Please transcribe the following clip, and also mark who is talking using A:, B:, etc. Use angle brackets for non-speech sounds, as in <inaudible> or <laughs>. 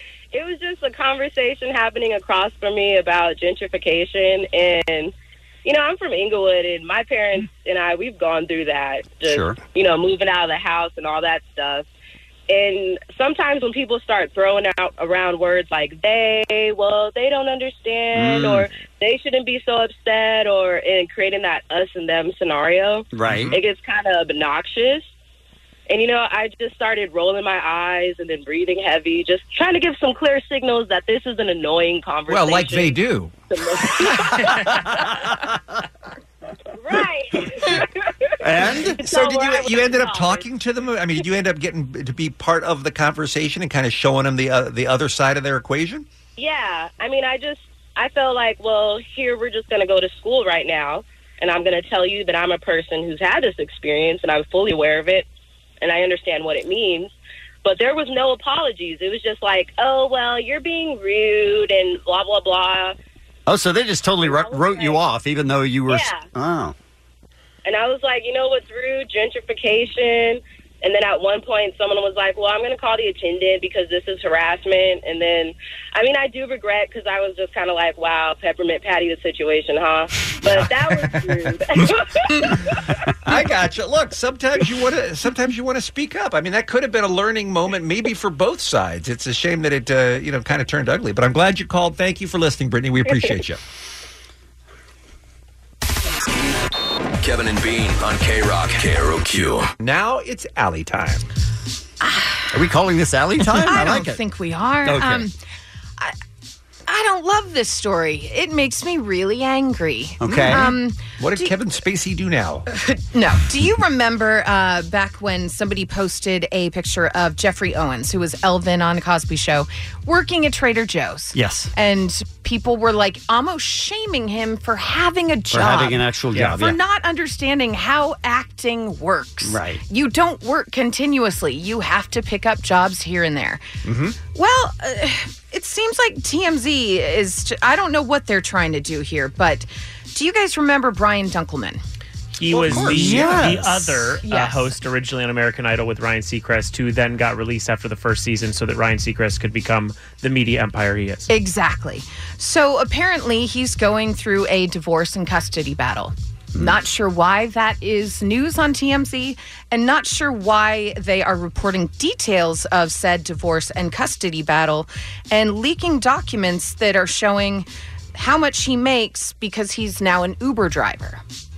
A: it was just a conversation happening across from me about gentrification. And, you know, I'm from Inglewood, and my parents and I, we've gone through that. Just,
B: Sure.
A: You know, moving out of the house and all that stuff. And sometimes when people start throwing out around words like they, well, they don't understand,
B: Mm.
A: or they shouldn't be so upset, or in creating that us and them scenario,
C: Mm-hmm.
B: Right.
A: It gets kind of obnoxious. And you know, I just started rolling my eyes and then breathing heavy, just trying to give some clear signals that this is an annoying conversation.
C: Well, like they do. <laughs>
A: <laughs> And?
C: so, did
A: Well, I
C: you? You
A: was
C: ended up
A: not.
C: talking to them. I mean, did you end up getting to be part of the conversation and kind of showing them the uh, the other side of their equation?
A: Yeah, I mean, I just I felt like, well, here we're just going to go to school right now, and I'm going to tell you that I'm a person who's had this experience, and I'm fully aware of it, and I understand what it means. But there was no apologies. It was just like, oh well, you're being rude and blah blah blah.
D: Oh, so they just totally wrote, wrote you off, even though you were. s- Oh,
A: And I was like, you know what's rude? Gentrification. And then at one point, someone was like, well, I'm going to call the attendant because this is harassment. And then, I mean, I do regret because I was just kind of like, wow, peppermint patty the situation, huh? But that was rude. <laughs>
C: I gotcha. Look, sometimes you want to. Sometimes you want to speak up. I mean, that could have been a learning moment, maybe for both sides. It's a shame that it, uh, you know, kind of turned ugly. But I'm glad you called. Thank you for listening, Brittany. We appreciate you.
E: Kevin and Bean <laughs> on K Rock. KROQ.
C: Now it's alley time.
D: Are we calling this
F: <laughs>
D: alley time? I,
F: I don't
D: like it.
F: think we are.
D: Okay.
F: Um, I, I don't love this story. It makes me really angry.
C: Okay.
F: Um,
C: what did
F: do-
C: Kevin Spacey do now?
F: no. Do you remember uh, back when somebody posted a picture of Jeffrey Owens, who was Elvin on the Cosby Show, working at Trader Joe's?
D: Yes.
F: And people were like almost shaming him for having a job.
D: having an actual job,
F: For
D: yeah.
F: not understanding how acting works.
D: Right.
F: You don't work continuously, you have to pick up jobs here and there.
B: Mm-hmm.
F: Well, uh, it seems like TMZ is. I don't know what they're trying to do here, but do you guys remember Brian Dunkelman?
G: He
F: Well, of
G: was the,
F: course. Yes.
G: the other uh,
F: Yes.
G: host originally on American Idol with Ryan Seacrest, who then got released after the first season so that Ryan Seacrest could become the media empire he is.
F: Exactly. So apparently, he's going through a divorce and custody battle.
D: Hmm.
F: Not sure why that is news on TMZ, and not sure why they are reporting details of said divorce and custody battle and leaking documents that are showing how much he makes because he's now an Uber driver.